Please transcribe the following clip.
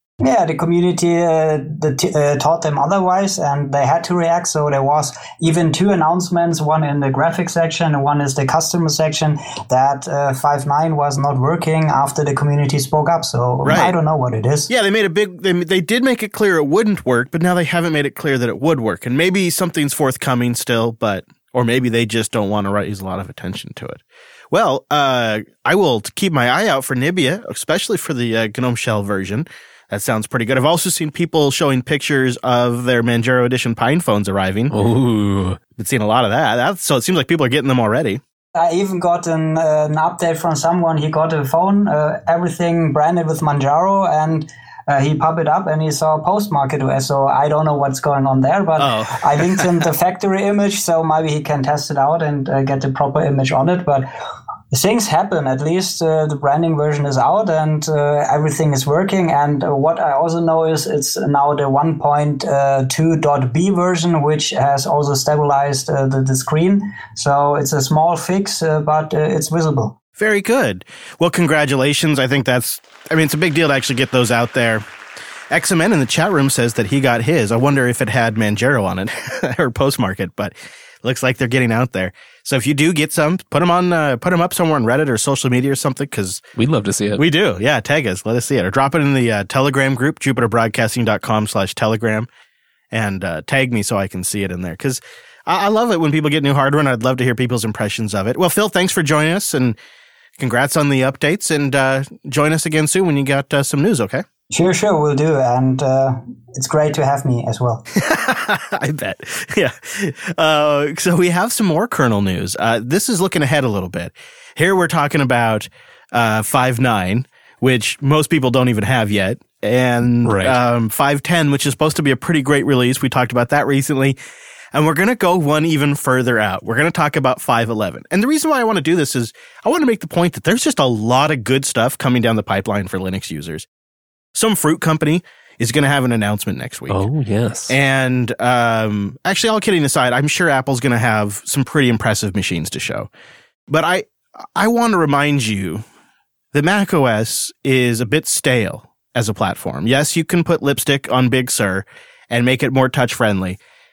Yeah, the community uh, the t- uh, taught them otherwise, and they had to react. So there was even two announcements: one in the graphics section, and one is the customer section. That uh, five nine was not working after the community spoke up. So right. I don't know what it is. Yeah, they made a big. They they did make it clear it wouldn't work, but now they haven't made it clear that it would work. And maybe something's forthcoming still, but or maybe they just don't want to raise a lot of attention to it. Well, uh, I will keep my eye out for Nibia, especially for the uh, GNOME Shell version. That sounds pretty good. I've also seen people showing pictures of their Manjaro Edition Pine phones arriving. Ooh. Been seeing a lot of that. That's, so it seems like people are getting them already. I even got an, uh, an update from someone. He got a phone, uh, everything branded with Manjaro, and uh, he popped it up and he saw Postmarket OS. So I don't know what's going on there, but oh. I linked him the factory image, so maybe he can test it out and uh, get the proper image on it. But things happen. At least uh, the branding version is out and uh, everything is working. And uh, what I also know is it's now the 1.2.b uh, version, which has also stabilized uh, the, the, screen. So it's a small fix, uh, but it's visible. Very good. Well, congratulations. I think that's, I mean, it's a big deal to actually get those out there. XMN in the chat room says that he got his. I wonder if it had Manjaro on it or Postmarket, but looks like they're getting out there. So if you do get some, put them on, uh, put them up somewhere on Reddit or social media or something, because we'd love to see it. We do. Yeah. Tag us. Let us see it or drop it in the uh, Telegram group, jupiterbroadcasting.com slash Telegram and uh, tag me so I can see it in there. Cause I-, I love it when people get new hardware and I'd love to hear people's impressions of it. Well, Phil, thanks for joining us and congrats on the updates and uh, join us again soon when you got uh, some news. Okay. Sure, sure, we'll do. And uh, it's great to have me as well. I bet. Yeah. Uh, so we have some more kernel news. Uh, this is looking ahead a little bit. Here we're talking about uh, 5.9, which most people don't even have yet, and right. um, 5.10, which is supposed to be a pretty great release. We talked about that recently. And we're going to go one even further out. We're going to talk about 511. And the reason why I want to do this is I want to make the point that there's just a lot of good stuff coming down the pipeline for Linux users some fruit company is going to have an announcement next week. Oh, yes. And um, actually, all kidding aside, I'm sure Apple's going to have some pretty impressive machines to show. But I, I want to remind you that Mac OS is a bit stale as a platform. Yes, you can put lipstick on Big Sur and make it more touch friendly,